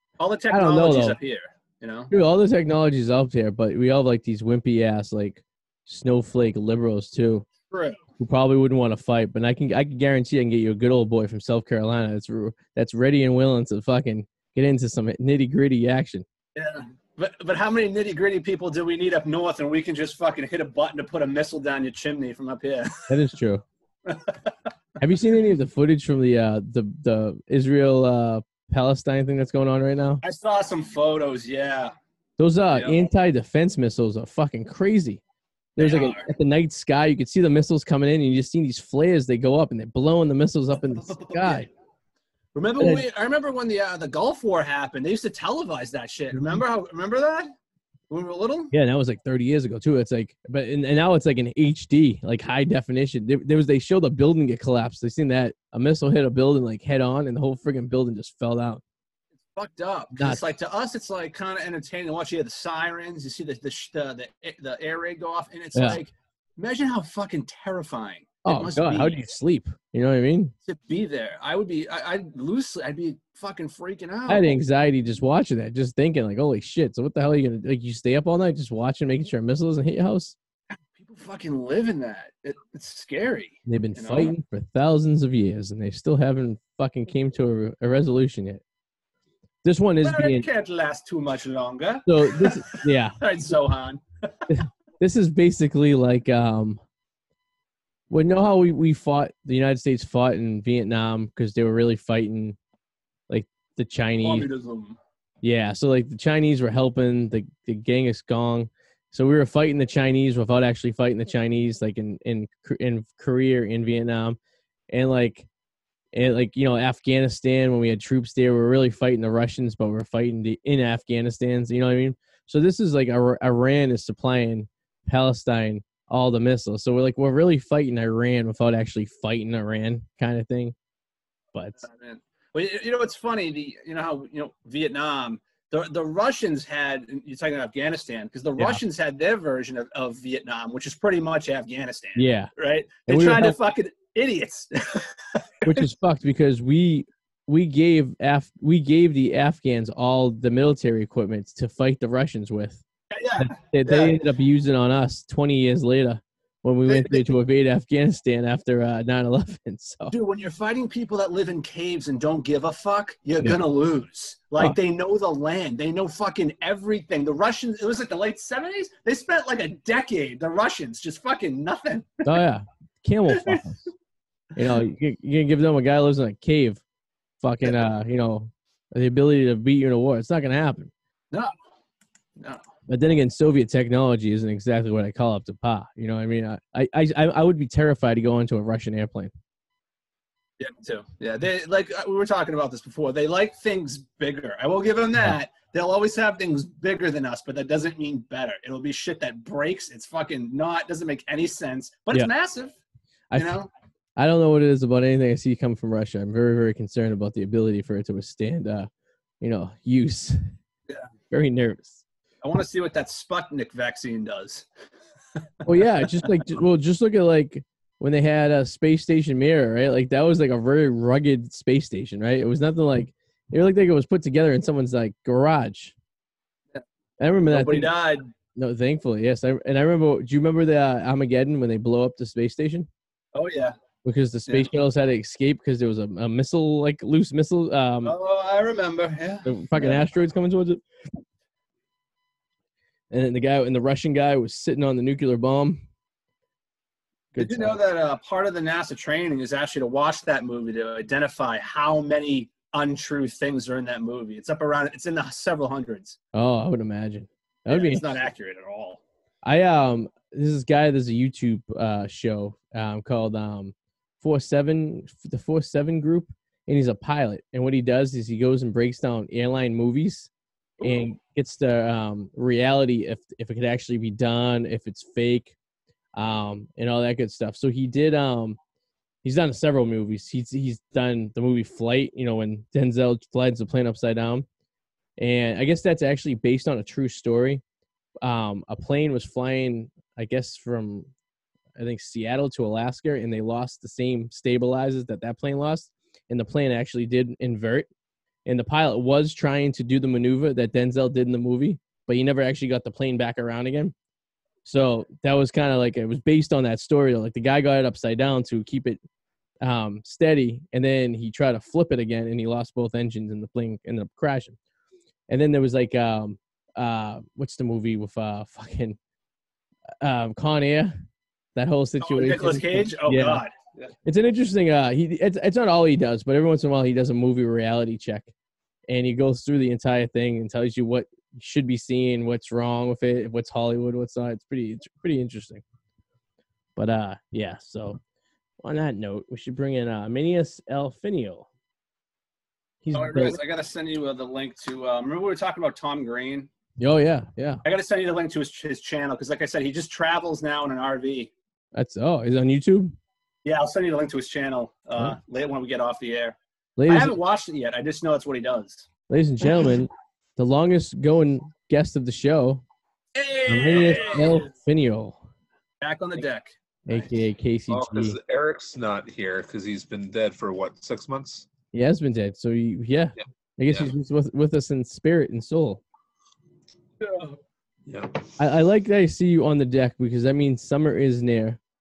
all the technologies know, up here. You know, dude, all the technologies up there, but we all have like these wimpy ass like snowflake liberals too, true. Who probably wouldn't want to fight. But I can I can guarantee I can get you a good old boy from South Carolina that's that's ready and willing to fucking get into some nitty gritty action. Yeah. But but how many nitty gritty people do we need up north, and we can just fucking hit a button to put a missile down your chimney from up here? That is true. Have you seen any of the footage from the uh, the the Israel uh, Palestine thing that's going on right now? I saw some photos. Yeah. Those uh, Yeah. anti-defense missiles are fucking crazy. There's They like a, at the night sky, you could see the missiles coming in, and you just see these flares. They go up, and they're blowing the missiles up in the sky. Remember when we, I remember when the uh, the Gulf War happened. They used to televise that shit. Mm-hmm. Remember how? Remember that when we were little? Yeah, that was like 30 years ago too. It's like, but and, and now it's like an HD, like high definition. There, there was they showed the building get collapsed. They seen that a missile hit a building like head on, and the whole friggin' building just fell down. Fucked up. It's like to us, it's like kind of entertaining to watch. You hear the sirens, you see the the the, the, eh, the air raid go off, and it's Yeah. like, imagine how fucking terrifying. it Oh must god, be how do you sleep? You know what I mean? to be there. I would be, I, I'd lose, I'd be fucking freaking out. I had anxiety just watching that, just thinking like, holy shit. So what the hell are you gonna like? You stay up all night just watching, making sure a missile doesn't hit your house. People fucking live in that. It, it's scary. They've been You know? fighting for thousands of years, and they still haven't fucking came to a, a resolution yet. This one is Well, being it can't last too much longer. so. This yeah, All right, Zohan. this is basically like um. Well, know how we, we fought the United States fought in Vietnam because they were really fighting like the Chinese Communism. Yeah, so like the Chinese were helping the the Genghis Gong. So we were fighting the Chinese without actually fighting the Chinese, like in in in Korea, in Vietnam, and like and like you know Afghanistan when we had troops there, we were really fighting the Russians, but we are fighting the in Afghanistan. You know what I mean? So this is like Iran is supplying Palestine all the missiles. So we're like we're really fighting Iran without actually fighting Iran, kind of thing. But Well, you know what's funny? The you know how you know Vietnam. The, the Russians had you're talking about Afghanistan because the Yeah. Russians had their version of, of Vietnam, which is pretty much Afghanistan, yeah, right? They're we trying to fucking idiots. which is fucked because we we gave Af- we gave the Afghans all the military equipment to fight the Russians with. yeah, That they Yeah. ended up using on us 20 years later when we They- went there to invade Afghanistan after uh, 9/11. So dude, when you're fighting people that live in caves and don't give a fuck, you're Yeah. gonna lose. Like Oh. they know the land, they know fucking everything. The Russians, it was like the late '70s. They spent like a decade. The Russians just fucking nothing. oh yeah, camel fuck us. You know, you, you can give them a guy who lives in a cave, fucking uh, you know, the ability to beat you in a war. It's not gonna happen. No. No. But then again, Soviet technology isn't exactly what I call up to par. You know, what I mean, I, I, I, I would be terrified to go into a Russian airplane. Yeah, me too. Yeah, they like uh, we were talking about this before. They like things bigger. I will give them that. They'll always have things bigger than us, but that doesn't mean better. It'll be shit that breaks. It's fucking not. Doesn't make any sense. But Yeah. it's massive. I, You know. I don't know what it is about anything I see come from Russia. I'm very, very concerned about the ability for it to withstand, uh, you know, use. Yeah. Very nervous. I want to see what that Sputnik vaccine does. Well, yeah, just like, well, just look at like when they had a space station Mir, right? Like that was like a very rugged space station, right? It was nothing like it looked like it was put together in someone's like garage. Yeah. I remember that. Nobody thing- died. No, thankfully, yes. I, and I remember. Do you remember the uh, Armageddon when they blow up the space station? Oh yeah. Because the space shuttles had to escape because there was a, a missile, like loose missile, um, Oh, I remember. Yeah. the fucking Yeah. asteroids coming towards it. And then the guy and the Russian guy was sitting on the nuclear bomb. Did you know that uh, part of the NASA training is actually to watch that movie to identify how many untrue things are in that movie? It's up around. It's in the several hundreds. Oh, I would imagine. That would Yeah, be. It's not accurate at all. I um. This is guy. There's a YouTube uh show um called um four seven the four seven group, and he's a pilot. And what he does is he goes and breaks down airline movies and gets the um, reality if if it could actually be done, if it's fake, um, and all that good stuff. So he did. Um, he's done several movies. He's he's done the movie Flight. You know when Denzel flies the plane upside down, and I guess that's actually based on a true story. Um, a plane was flying, I guess, from I think Seattle to Alaska, and they lost the same stabilizers that that plane lost, and the plane actually did invert and the pilot was trying to do the maneuver that Denzel did in the movie, but he never actually got the plane back around again. So that was kind of like it was based on that story. Like the guy got it upside down to keep it um, steady, and then he tried to flip it again, and he lost both engines, and the plane ended up crashing. And then there was like, um, uh, what's the movie with uh, fucking um, Con Air? That whole Oh, situation. Nicolas Cage. Oh Yeah. God. It's an interesting. Uh, he it's it's not all he does, but every once in a while he does a movie reality check, and he goes through the entire thing and tells you what you should be seeing, what's wrong with it, what's Hollywood, what's not. It's pretty it's pretty interesting. But uh, yeah. So on that note, we should bring in uh, Minius Elfinio. He's Oh, built- I gotta send you uh, the link to. Uh, remember we were talking about Tom Green. oh yeah, yeah. I gotta send you the link to his his channel because, like I said, he just travels now in an RV. That's oh, he's on YouTube. Yeah, I'll send you the link to his channel uh, later when we get off the air. I haven't watched it yet. I just know that's what he does. ladies and gentlemen, the longest going guest of the show, Arminius El Finio, Back on the deck. aka Kacy G. Well, because Eric's not here because he's been dead for what six months. He has been dead, so he, yeah. Yeah. I guess Yeah. he's with, with us in spirit and soul. Yeah. I, I like that I see you on the deck because that means summer is near,